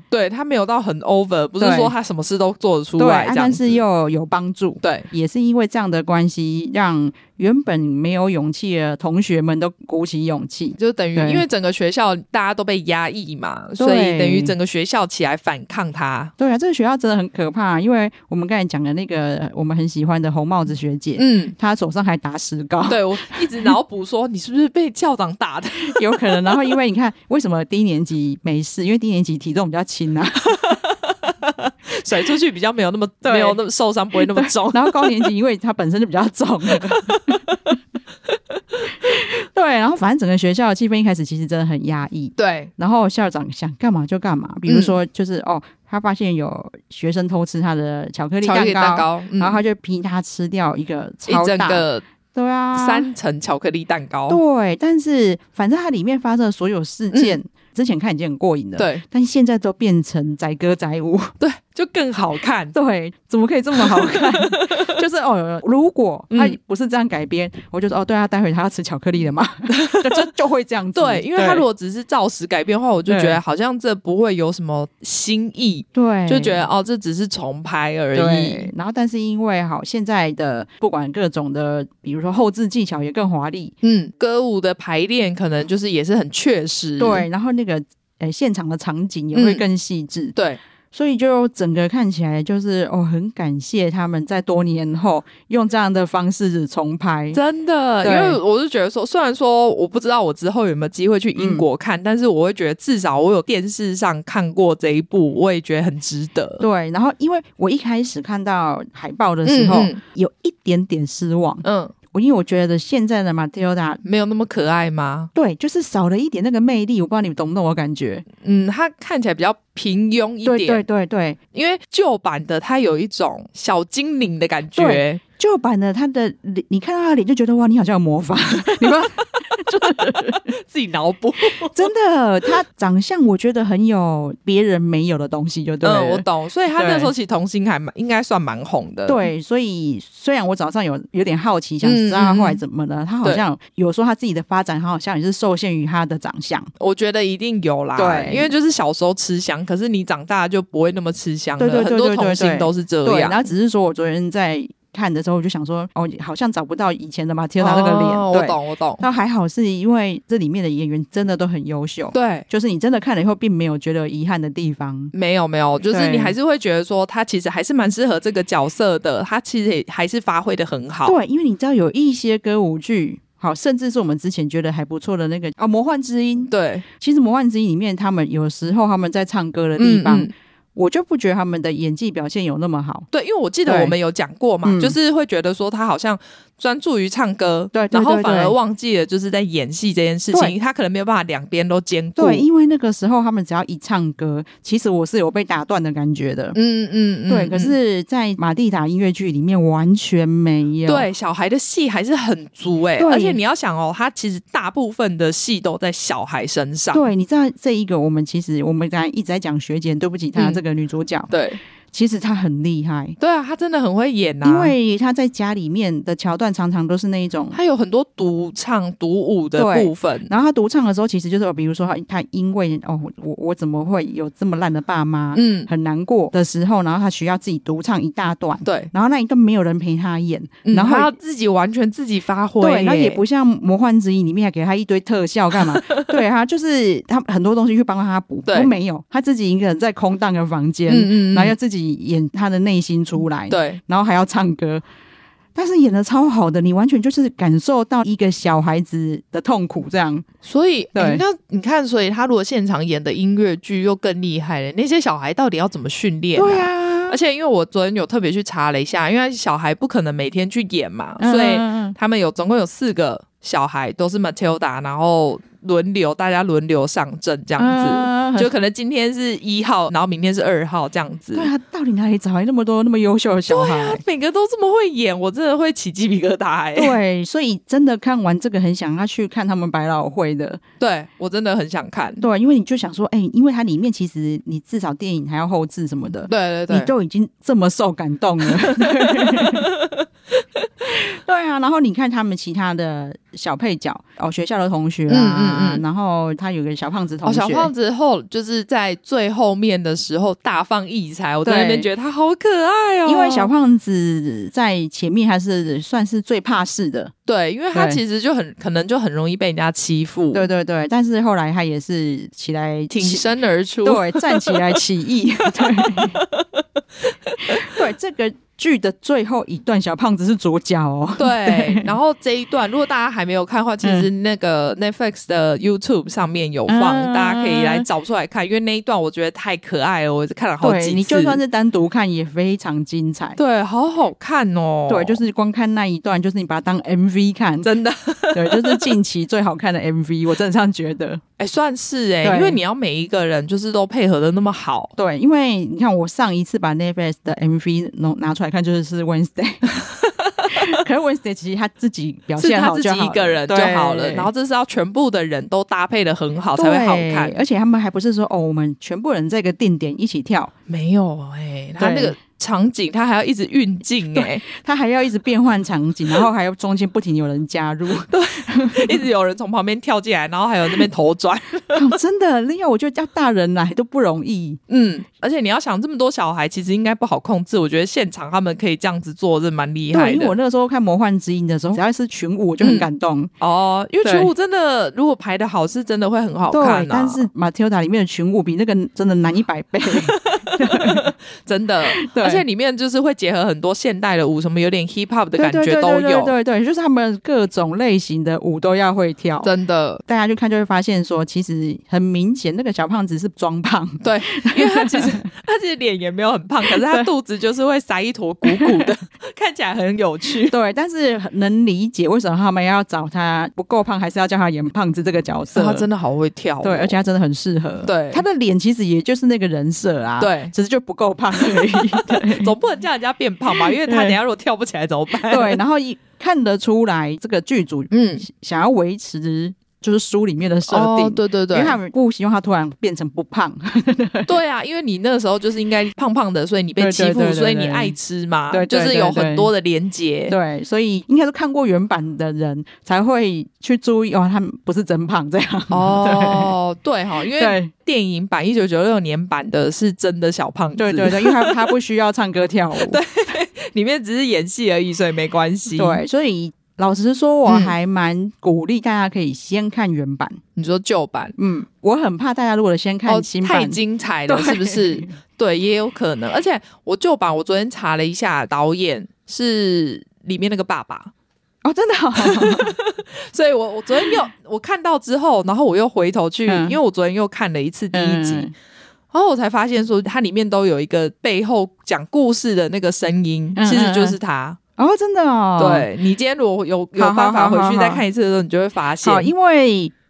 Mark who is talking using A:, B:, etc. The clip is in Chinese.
A: 对他没有到很 over，不是
B: 对
A: 说他什么事都做得出
B: 对，
A: 来
B: 啊
A: 这样
B: 但
A: 子。
B: 是又有帮助。
A: 对
B: 也是因为这样的关系，让原本没有勇气的同学们都鼓起勇气。
A: 就等于
B: 对
A: 因为整个学校大家都被压抑嘛，所以等于整个学校起来反抗他。
B: 对啊，这个学校真的很可怕，啊因为我们刚才讲的那个呃我们很喜欢的红帽子学姐，
A: 嗯，
B: 她手上还打石膏，
A: 对我一直脑补说你是不是被校长打的？
B: 有可能。然后因为你看，为什么低年级没事？因为低年级体重比较轻啊，
A: 甩出去比较没有那么
B: 对
A: 没有那么受伤，不会那么重。
B: 然后高年级因为她本身就比较重了。 对，然后反正整个学校的气氛一开始其实真的很压抑，
A: 对，
B: 然后校长想干嘛就干嘛，比如
A: 嗯
B: 说就是、哦，他发现有学生偷吃他的巧克力
A: 巧克
B: 蛋
A: 力
B: 糕，
A: 蛋糕，嗯
B: 然后他就逼他吃掉一个
A: 一
B: 超
A: 整
B: 大，
A: 个
B: 对啊，
A: 三层巧克力蛋糕。
B: 对，但是反正它里面发生的所有事件，之前看已经很过瘾了，，
A: 嗯对
B: 但现在都变成载歌载舞，
A: 对，就更好看。
B: 对，怎么可以这么好 看？就是哦，如果他
A: 嗯
B: 不是这样改编，我就说哦，对啊，待会他要吃巧克力了嘛， 就就就会这样子，
A: 对，因为他如果只是照实改变的话，我就觉
B: 对
A: 得好像这不会有什么新意，
B: 对
A: 就觉得哦，这只是重拍而
B: 对
A: 已。，
B: 然后但是因为好现在的不管各种的，比如说后置技巧也更华丽，
A: 嗯，歌舞的排练可能就是也是很确实。
B: 对，然后那个呃现场的场景也会
A: 嗯
B: 更细致，
A: 对
B: 所以就整个看起来就是哦，很感谢他们在多年后用这样的方式重拍，
A: 真的，因
B: 对
A: 为我是觉得说，虽然说我不知道我之后有没有机会去英国看，
B: 嗯
A: 但是我会觉得至少我有电视上看过这一部，我也觉得很值得。
B: 对，然后因为我一开始看到海报的时候，
A: 嗯嗯
B: 有一点点失望，
A: 嗯，
B: 我因为我觉得现在的马蒂欧达。
A: 没有那么可爱吗？
B: 对，就是少了一点那个魅力，我不知道你们懂不懂我感觉。
A: 嗯，它看起来比较平庸一点，
B: 对对对对，
A: 因为旧版的它有一种小精灵的感觉
B: 对，旧版的他的脸，你看到他的脸就觉得哇，你好像有魔法，你不知道
A: 自己脑补。
B: 真的，他长相我觉得很有别人没有的东西， 就对了。
A: 嗯，我懂。所以他那
B: 对
A: 时候其实童星还蛮应该算蛮红的。，
B: 对，所以虽然我早上有有点好奇，想
A: 嗯
B: 知道他后来
A: 嗯嗯
B: 怎么了，他好像有说他自己的发展，他好像也是受限于他的长相。
A: 我觉得一定有啦。
B: 对
A: 因为就是小时候吃香，可是你长大就不会那么吃香了。
B: 对对对
A: 很
B: 对
A: 多
B: 对
A: 童星
B: 对
A: 都是这
B: 对，
A: 样
B: 然。后只是说我昨天在看的时候，我就想说，哦，好像找不到以前的马蒂尔达那个脸。
A: 哦
B: 对
A: 我。懂，我懂。
B: 但还好是因为这里面的演员真的都很优秀，
A: 对，
B: 就是你真的看了以后，并没有觉得有遗憾的地方。
A: 没有没有，就是
B: 对
A: 你还是会觉得说他其实还是蛮适合这个角色的，他其实也还是发挥的很好。
B: 对，因为你知道有一些歌舞剧。好，甚至是我们之前觉得还不错的那个啊，魔幻之音》。
A: 对，
B: 其实《魔幻之音》里面，他们有时候他们在唱歌的地
A: 嗯
B: 方，
A: 嗯，哦
B: 我就不觉得他们的演技表现有那么好。
A: 对，因为我记得
B: 对
A: 我们有讲过嘛，
B: 嗯
A: 就是会觉得说他好像专注于唱歌，
B: 对对
A: 然后
B: 对
A: 反而
B: 对
A: 忘记了就是在演戏这件事情，
B: 对
A: 他可能没有办法两边都兼顾。
B: 对，因为那个时候他们只要一唱歌，其实我是有被打断的感觉的。
A: 嗯嗯嗯，
B: 对，
A: 嗯
B: 可是，在马蒂达音乐剧里面完全没有。
A: 嗯对小孩的戏还是很足哎、
B: 对
A: 而且你要想哦，他其实大部分的戏都在小孩身上。
B: 对，你知道这一个，我们其实我们刚才一直在讲学姐，对不起她
A: 嗯
B: 这个女主角，
A: 对
B: 其实她很厉害，
A: 对啊，他真的很会演啊呐、
B: 因为她在家里面的桥段常常都是那一种。
A: 他有很多独唱独舞的
B: 对
A: 部分。
B: 然后她独唱的时候，其实就是哦比如说她她因为哦，我我怎么会有这么烂的爸妈，
A: 嗯，
B: 很难过的时候，然后她需要自己独唱一大段，
A: 对，
B: 然后那一个没有人陪她演，
A: 嗯
B: 然后
A: 他要自己完全自己发挥耶，
B: 对，然后也不像《魔幻之翼》里面还给他一堆特效干 嘛？对他就是他很多东西去帮他补，
A: 对
B: 都没有，他自己一个人在空荡的房间，
A: 嗯嗯嗯，
B: 然后要自己演他的内心出来，，
A: 对
B: 然后还要唱歌。但是演的超好的，你完全就是感受到一个小孩子的痛苦，这样
A: 所以，
B: 对
A: 哎那你看，所以他如果现场演的音乐剧又更厉害了，那些小孩到底要怎么训练、
B: 对
A: 啊。
B: 啊，
A: 而且，因为我昨天有特别去查了一下，因为小孩不可能每天去演嘛，所以
B: 嗯
A: 他们有总共有四个小孩都是 Matilda，然后轮流大家轮流上阵这样子，
B: 嗯
A: 就可能今天是一号，然后明天是二号这样子。
B: 对啊，到底哪里找来那么多那么优秀的小孩？
A: 每个都这么会演，我真的会起鸡皮疙瘩哎、
B: 对，所以真的看完这个，很想要去看他们百老汇的。
A: 对我真的很想看。
B: 对，因为你就想说，哎、因为它里面其实你至少电影还要后置什么的，
A: 对对
B: 你
A: 对，
B: 都已经这么受感动了。对啊，然后你看他们其他的小配角哦，学校的同学啊，
A: 嗯嗯嗯
B: 然后他有个小胖子同
A: 哦，
B: 学，
A: 小胖子后就是在最后面的时候大放异彩，我在那边
B: 对
A: 觉得他好可爱哦。
B: 因为小胖子在前面还是算是最怕事的，
A: 对，因为他
B: 对
A: 其实就很可能就很容易被人家欺负，
B: 对，对对，但是后来他也是起来
A: 挺
B: 起
A: 身而出。
B: 对，站起来起义。 对， 对，这个剧的最后一段，小胖子是左脚哦。
A: 对，然后这一段如果大家还没有看的话，其实那个 Netflix 的 YouTube 上面有放，
B: 啊
A: 大家可以来找出来看，因为那一段我觉得太可爱了，我看 了好
B: 对，
A: 几次。
B: 你就算是单独看也非常精彩。
A: 对，好好看哦。
B: 对，就是光看那一段，就是你把它当 MV 看，
A: 真的，
B: 对，就是近期最好看的 MV，我真的这样觉得。
A: 哎、算是哎、
B: 对
A: 因为你要每一个人就是都配合的那么好，
B: 对，因为你看，我上一次把 Netflix 的 MV 弄拿出来看，就是是 Wednesday。可是 Wednesday 其实他自己表
A: 是
B: 现
A: 他
B: 好
A: 自
B: 就
A: 己
B: 好了，
A: 一个人就
B: 对
A: 好了，然后这是要全部的人都搭配的很好才会好
B: 对
A: 看。
B: 而且他们还不是说哦，我们全部人在一个定点一起跳，
A: 没有哎、他那
B: 对
A: 个场景他还要一直运镜哎，
B: 他还要一直变换场景，然后还要中间不停有人加入，
A: 一直有人从旁边跳进来，然后还有那边头 转，
B: 哦真的，另外我觉得叫大人来都不容易。
A: 嗯，而且你要想这么多小孩，其实应该不好控制。我觉得现场他们可以这样子做，真的蛮厉
B: 对，
A: 害
B: 因为我那
A: 的
B: 个时候看《魔幻之音》的时候，只要是群舞，我就很感动。
A: 哦。因为
B: 对
A: 群舞真的如果排的好，是真的会很好
B: 对，
A: 看、啊。
B: 但是《Matilda》里面的群舞比那个真的难一百倍。
A: 真的，
B: 对
A: 而且里面就是会结合很多现代的舞，什么有点 hip hop 的
B: 对
A: 感
B: 对
A: 觉
B: 对
A: 都
B: 对对
A: 有，
B: 对对，就是他们各种类型的舞都要会跳。
A: 真的。
B: 大家去看就会发现说其实很明显，那个小胖子是装胖。
A: 对，因为他 其实他其实脸也没有很胖，可是他肚子就是会塞一坨鼓鼓 的，看起来很有趣。
B: 对，但是很能理解为什么他们要找他不够胖，还是要叫他演胖子这个角色。
A: 他真的好会跳哦、
B: 对，而且他真的很适合。
A: 对
B: 他的脸其实也就是那个人设啊，
A: 对
B: 只是就不够够胖 而已。对
A: 总不能叫人家变胖 吧？因为他
B: 对
A: 等一下如果跳不起来怎么办？
B: 对，，然后一看得出来，这个剧组
A: 嗯，
B: 想要维持就是书里面的 设定。
A: 哦，对对
B: 因
A: 对
B: 为，他们不希望他突然变成不胖，
A: 对啊，因为你那个时候就是应该胖胖的，所以你被
B: 对
A: 欺
B: 对
A: 负
B: 对，对
A: 所以你
B: 对
A: 爱吃嘛，
B: 对对
A: 就是
B: 对
A: 有
B: 对
A: 很多的连结。
B: 对，所以应该是看过原版的人才会去注意哦，他们不是真胖这样。
A: 哦，对哈，因为
B: 对
A: 电影版一九九六年版的是真的小胖子，
B: 对对对，因为他他不需要唱歌跳舞，对
A: 里面只是演戏而已，所以没关系。，
B: 所以老实说，我
A: 嗯
B: 还蛮鼓励大家可以先看原版。
A: 你说旧版
B: 嗯，我很怕大家如果先
A: 哦
B: 看新，版，
A: 太精彩了，
B: 对
A: 是不是？？对，也有可能。而且我旧版，我昨天查了一下，导演是里面那个爸爸，
B: 哦，真的 哦、
A: 所以我我昨天 又我看到之后，然后我又回头去，
B: 嗯
A: 因为我昨天又看了一次第一集，
B: 嗯
A: 然后我才发现说它里面都有一个背后讲故事的那个声音，
B: 嗯
A: 其实就是他。
B: 哦，真的哦，。
A: 对你今天如果有有
B: 好好
A: 办法
B: 好
A: 回
B: 好
A: 去
B: 好
A: 再看一次的时候，你就会发现
B: 好，，因为